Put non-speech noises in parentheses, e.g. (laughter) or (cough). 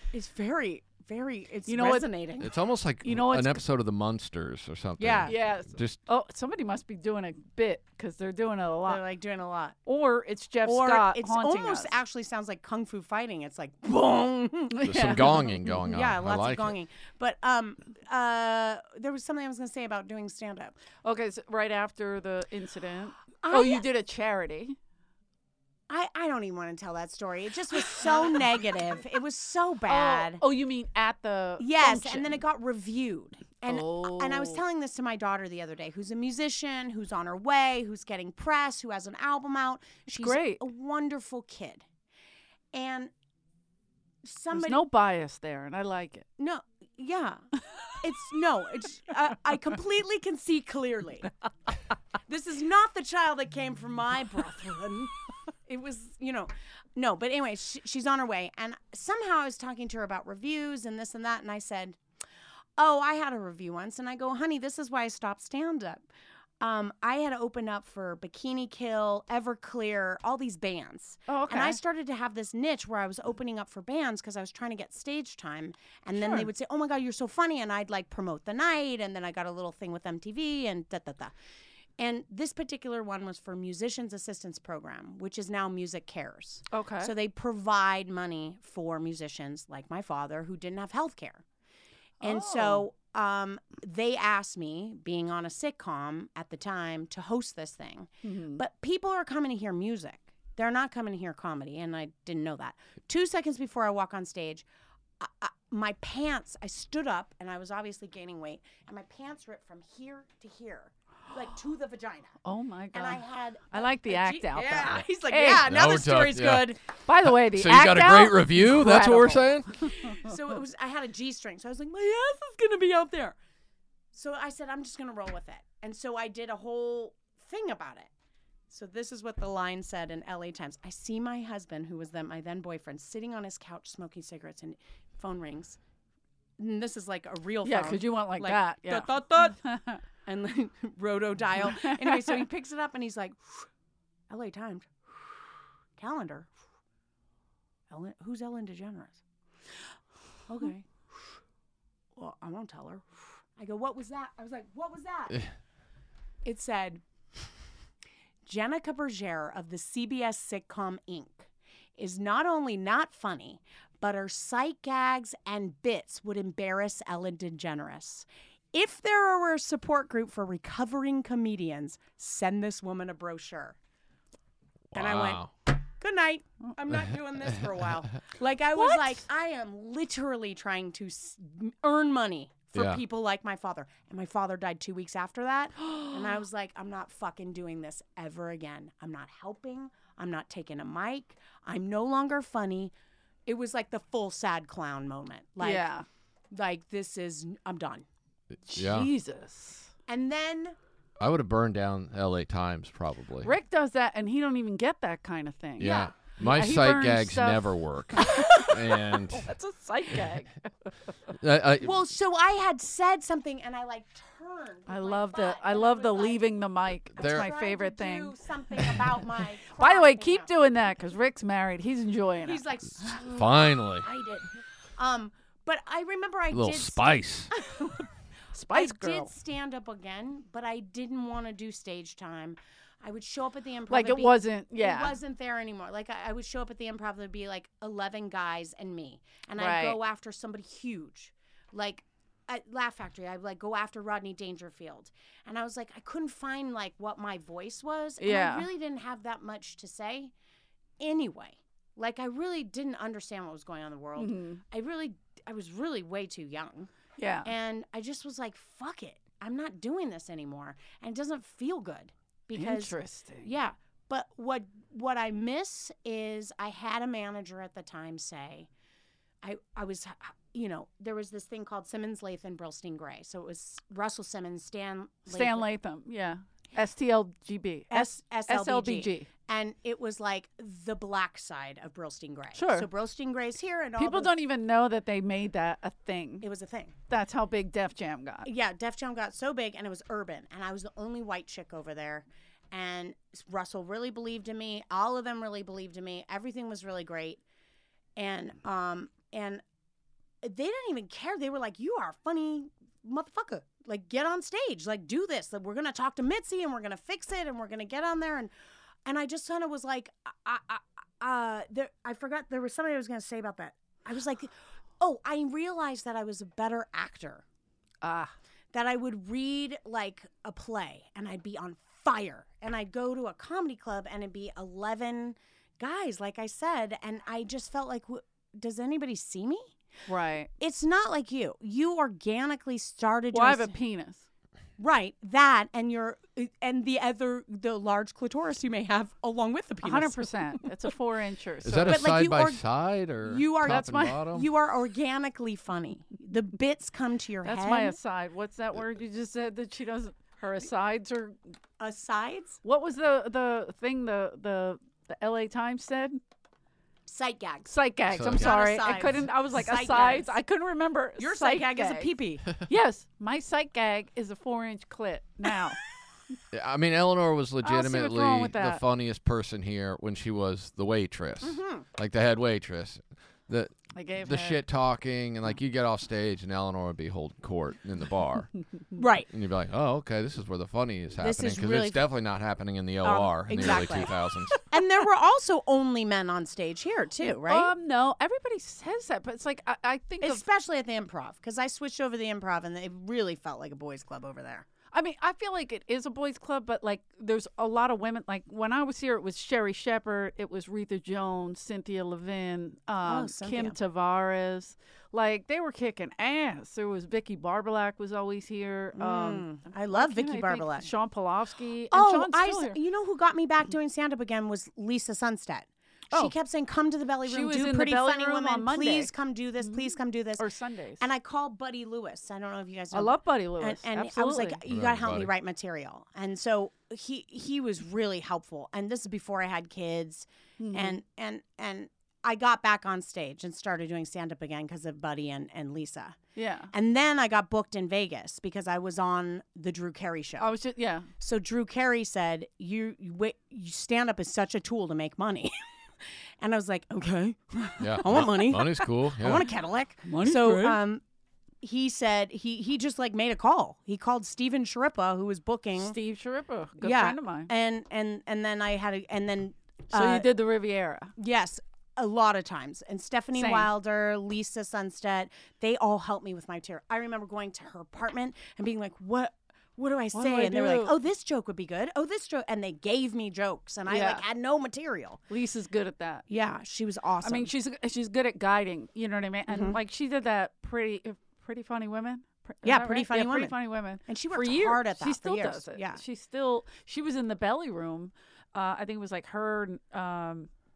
It's very very it's You know what- resonating. It's almost like You know an what's- episode of the Munsters or something. Yeah. Yes. (laughs) Just Oh, somebody must be doing a bit because they're doing it a lot. They're like doing a lot. or it's Jeff or Scott it's haunting almost us. actually sounds like kung fu fighting. It's like boom. (laughs) there's some gonging going on. yeah, I lots like of gonging. But um uh there was something I was gonna say about doing stand up. okay, so right after the incident. oh, you did a charity. I, I don't even want to tell that story. It just (laughs) was so negative. It was so bad. Oh, oh, you mean at the Yes, and function. then it got reviewed. And and I was Oh. telling this to my daughter the other day, who's a musician, who's on her way, who's getting press, who has an album out. She's great. a wonderful kid. And There's somebody no bias there, and I like it. no, yeah. It's no, it's uh, I completely can see clearly. this is not the child that came from my brethren. It was, you know, no, but anyway, she, she's on her way. And somehow I was talking to her about reviews and this and that. And I said, Oh, I had a review once. And I go, Honey, this is why I stopped stand up. Um, I had opened up for Bikini Kill, Everclear, all these bands. Oh, okay. And I started to have this niche where I was opening up for bands because I was trying to get stage time. And then they would say, Oh my God, you're so funny. And I'd like promote the night. And then I got a little thing with MTV and da da da. And this particular one was for Musicians Assistance Program, which is now Music Cares. Okay. So they provide money for musicians like my father who didn't have health care. And so Oh. um, they asked me, being on a sitcom at the time, to host this thing. Mm-hmm. But people are coming to hear music. They're not coming to hear comedy. And I didn't know that. Two seconds before I walk on stage, I, I, my pants, I stood up and I was obviously gaining weight, and my pants ripped from here to here, like to the vagina. oh my god. And I had. I like the a act G- out. Yeah, though. (laughs) he's like, Hey, yeah, now No the story's duck, yeah. good. By the way, the So you got act a great out- review? That's what we're saying? so it was I had a G string, so I was like, my ass is gonna be out there. So I said, I'm just gonna roll with it. And so I did a whole thing about it. So this is what the line said in LA Times. I see my husband, who was then my then boyfriend, sitting on his couch smoking cigarettes and phone rings. And this is like a real Yeah, phone. because you want like, that. Yeah. Dot, dot, (laughs) dot. and like, (laughs) roto dial. Anyway, so he picks it up and he's like, LA Times, calendar. Ellen, who's Ellen DeGeneres? Okay. (gasps) well, I won't tell her. (sighs) I go, what was that? I was like, what was that? it said, Jenica Berger of the CBS sitcom Inc. is not only not funny, but her sight gags and bits would embarrass Ellen DeGeneres. If there were a support group for recovering comedians, send this woman a brochure. And I went, Wow. Good night. Mm. I'm not doing this for (laughs) a while. Like I was like, I am literally trying to s- earn money for Yeah. people like my father. And my father died two weeks after (gasps) that. and I was like, I'm not fucking doing this ever again. I'm not helping. I'm not taking a mic. I'm no longer funny. It was like the full sad clown moment. Like, yeah. like this is, I'm done. Yeah. Jesus. And then I would have burned down LA Times probably. Rick does that, and he don't even get that kind of thing. Yeah. My Uh, he sight burns gags stuff. never work. and uh, That's a psych (laughs) gag. I, I, Well, so I had said something, and I like turned. I with my love the butt, I and love was the like, leaving the mic. That's There- my trying to favorite do thing. Something about my. (laughs) By the way, crotch keep now. doing that because Rick's married. He's enjoying He's it. like, finally, I did. Um, but I remember I a little did. spice. Spice I Girl. did stand up again, but I didn't want to do stage time. I would show up at the improv. Like it'd it be- wasn't. It Yeah. wasn't there anymore. Like I, I would show up at the improv, there'd be like eleven guys and me, and Right. I'd go after somebody huge, like at Laugh Factory. I'd like go after Rodney Dangerfield, and I was like, I couldn't find like what my voice was, and Yeah. I really didn't have that much to say, anyway. Like I really didn't understand what was going on in the (laughs) world. I really, I was really way too young. Mm-hmm. Yeah. And I just was like, fuck it. I'm not doing this anymore. And it doesn't feel good because Interesting. yeah. But what what I miss is I had a manager at the time say, I I was you know there was this thing called Simmons Latham Brillstein Gray. So it was Russell Simmons, Stan Stan Latham. Yeah. STLGB. S- SLBG. SLBG. and it was like the black side of Brillstein Gray. Sure. So Brillstein Gray's here, and all People those- don't even know that they made that a thing. It was a thing. That's how big Def Jam got. yeah, Def Jam got so big, and it was urban, and I was the only white chick over there. And Russell really believed in me. All of them really believed in me. Everything was really great, and um, and they didn't even care. They were like, "You are a funny, motherfucker! Like, get on stage! Like, do this! Like, we're gonna talk to Mitzi and we're gonna fix it and we're gonna get on there and." And I just kind of was like, I, I, I- uh, there, I forgot there was something I was gonna say about that. I was like, "Oh, I realized that I was a better actor." Ah, that I would read like a play and I'd be on fire. And I'd go to a comedy club and it'd be 11 guys, like I said. And I just felt like, w- does anybody see me? right. It's not like you. You organically started Well, I have a yours- penis. right that and your uh, and the other the large clitoris you may have along with the A penis. hundred percent. It's a four (laughs) incher. Is that a But, like, side you by are- side or you are- top That's and my- bottom? You are organically funny. The bits come to your that's head. my aside. What's that word you just said that she doesn't? Her asides are. asides. What was the the thing the the the L.A. Times said? Sight gags. Psych gags. I'm Psych gags. sorry, I asides. couldn't. I was like Sight asides. gags. I couldn't remember. Your sight gag is a gags. (laughs) peepee. Yes, my sight gag is a four inch clit (laughs) now. Yeah, I mean, Eleanor was what's wrong legitimately with the that. funniest person here when she was the waitress, like the head waitress. The I gave the her- shit talking and like you get off stage and Eleanor would be holding court in the bar and right. you'd be like, oh okay, this is where the funny is happening is because really- it's definitely not happening in the OR in exactly. the early 2000s. and there were also only men on stage here too, right? Um, no, everybody says that, but it's like I, I think of Especially at the improv, because I switched over to the improv, and it really felt like a boys' club over there. I mean, I feel like it is a boys' club, but like there's a lot of women. Like when I was here, it was Sherry Shepard, it was Retha Jones, Cynthia Levin, um, Kim Oh, Cynthia. Tavares. Like they were kicking ass. There was Vicky Barbalak was always here. Um, I love Mm. Vicky Barbalek. Sean Polofsky. And oh, Sean's I. still s- here. You know who got me back doing stand up again was Lisa Sunstead. She Oh. kept saying, "Come to the belly She room, was do in the pretty Belly funny Room woman. on Monday. Mm-hmm. Please come do this. Please come do this." or Sundays. and I called Buddy Lewis. I don't know if you guys. Know I love Buddy Lewis. And, and I was Absolutely. like, you Love gotta help me Buddy. write material. And so he he was really helpful. And this is before I had kids. Mm-hmm. And and and I got back on stage and started doing stand up again because of Buddy and, and Lisa. yeah. And then I got booked in Vegas because I was on the Drew Carey show. I was just yeah. So Drew Carey said, "You, you, wait, you stand up is such a tool to make money." (laughs) and I was like, "Okay, Yeah, I want money. Money's cool. Yeah. I want a Cadillac. so um he said he he just like made a call. He called Steven Sharippa, who was booking. Steve Sharippa, good yeah, friend of mine. And and and then I had a and then So uh, you did the Riviera. yes, a lot of times. And Stephanie Same. Wilder, Lisa Sunstead, they all helped me with my tear. I remember going to her apartment and being like, "What what do I say?" do I and they were like, do? "Oh, this joke would be good. Oh, this joke." And they gave me jokes and I like Yeah. had no material. Lisa's good at that. Yeah, she was awesome. Mm-hmm. I mean, she's she's good at guiding. You know what I mean? And like she did that pretty uh, pretty funny women. Pr- is Yeah, that Pretty right? Funny yeah, Women. Pretty funny women. And she For worked years. hard at that She for still years. does it. Yeah. she still she was in the belly room. Uh, I think it was like her, um,